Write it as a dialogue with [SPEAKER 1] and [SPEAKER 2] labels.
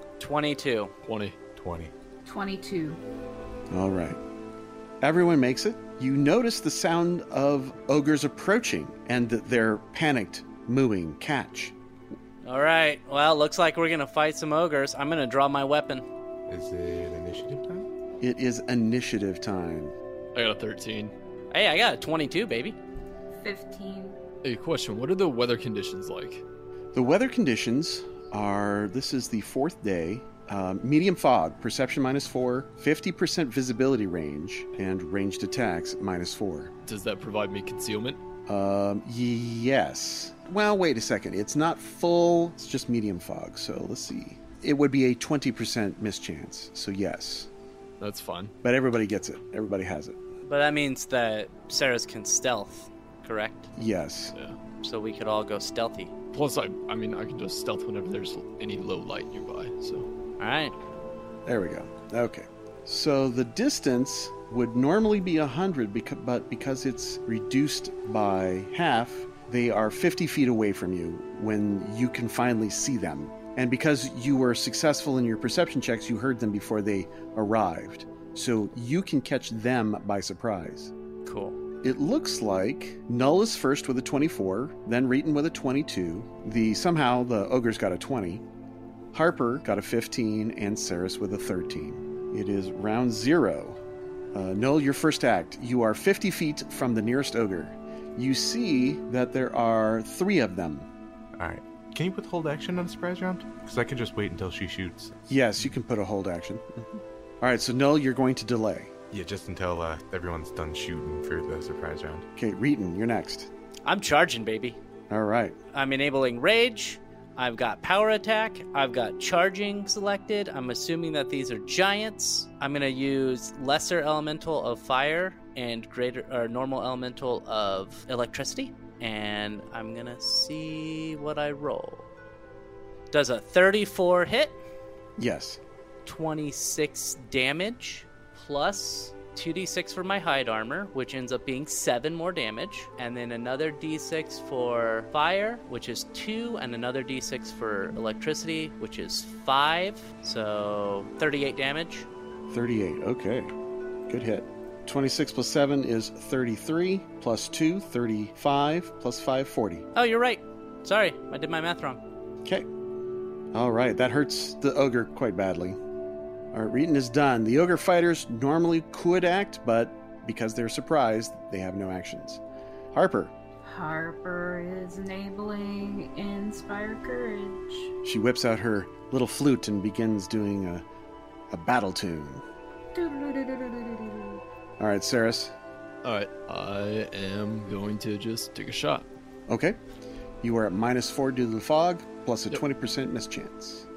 [SPEAKER 1] Twenty-two.
[SPEAKER 2] 20.
[SPEAKER 3] 20.
[SPEAKER 4] 22.
[SPEAKER 5] All right. Everyone makes it. You notice the sound of ogres approaching and th- their panicked mooing catch.
[SPEAKER 1] All right. Well, looks like we're gonna fight some ogres. I'm gonna draw my weapon.
[SPEAKER 3] Is it initiative time?
[SPEAKER 5] It is initiative time.
[SPEAKER 2] I got a 13.
[SPEAKER 1] Hey, I got a 22, baby.
[SPEAKER 4] 15.
[SPEAKER 2] Hey, question What are the weather conditions like?
[SPEAKER 5] The weather conditions are this is the fourth day. Uh, medium fog, perception minus four, 50% visibility range, and ranged attacks minus four.
[SPEAKER 2] Does that provide me concealment?
[SPEAKER 5] Um, y- yes. Well, wait a second. It's not full, it's just medium fog. So let's see. It would be a 20% mischance. So yes.
[SPEAKER 2] That's fine.
[SPEAKER 5] But everybody gets it. Everybody has it.
[SPEAKER 1] But that means that Sarah's can stealth, correct?
[SPEAKER 5] Yes.
[SPEAKER 2] Yeah.
[SPEAKER 1] So we could all go stealthy.
[SPEAKER 2] Plus, I, I mean, I can just stealth whenever there's any low light nearby. So,
[SPEAKER 1] All right.
[SPEAKER 5] There we go. Okay. So the distance would normally be 100, becau- but because it's reduced by half, they are 50 feet away from you when you can finally see them. And because you were successful in your perception checks, you heard them before they arrived. So you can catch them by surprise.
[SPEAKER 1] Cool.
[SPEAKER 5] It looks like Null is first with a 24, then Reeton with a 22. The somehow the ogres got a 20. Harper got a 15, and Saris with a 13. It is round zero. Uh, Null, your first act. You are 50 feet from the nearest ogre. You see that there are three of them.
[SPEAKER 3] Alright. Can you withhold action on the surprise round? Because I can just wait until she shoots.
[SPEAKER 5] Yes, you can put a hold action. Mm-hmm. All right, so Null, you're going to delay.
[SPEAKER 3] Yeah, just until uh, everyone's done shooting for the surprise round.
[SPEAKER 5] Okay, Reeton, you're next.
[SPEAKER 1] I'm charging, baby.
[SPEAKER 5] All right.
[SPEAKER 1] I'm enabling rage. I've got power attack. I've got charging selected. I'm assuming that these are giants. I'm going to use lesser elemental of fire and greater or normal elemental of electricity and I'm going to see what I roll. Does a 34 hit?
[SPEAKER 5] Yes.
[SPEAKER 1] 26 damage plus 2d6 for my hide armor, which ends up being 7 more damage, and then another d6 for fire, which is 2, and another d6 for electricity, which is 5. So 38 damage.
[SPEAKER 5] 38. Okay. Good hit. 26 plus 7 is 33, plus 2, 35, plus 5, 40.
[SPEAKER 1] Oh, you're right. Sorry, I did my math wrong.
[SPEAKER 5] Okay. All right, that hurts the ogre quite badly. All right, Reeton is done. The ogre fighters normally could act, but because they're surprised, they have no actions. Harper,
[SPEAKER 4] Harper is enabling Inspire Courage.
[SPEAKER 5] she whips out her little flute and begins doing a, a battle tune.
[SPEAKER 4] Doo-doo-doo-doo-doo-doo-doo-doo.
[SPEAKER 5] All right, Saris.
[SPEAKER 2] All right, I am going to just take a shot.
[SPEAKER 5] Okay. You are at minus 4 due to the fog, plus a
[SPEAKER 2] Yep.
[SPEAKER 5] 20% miss chance.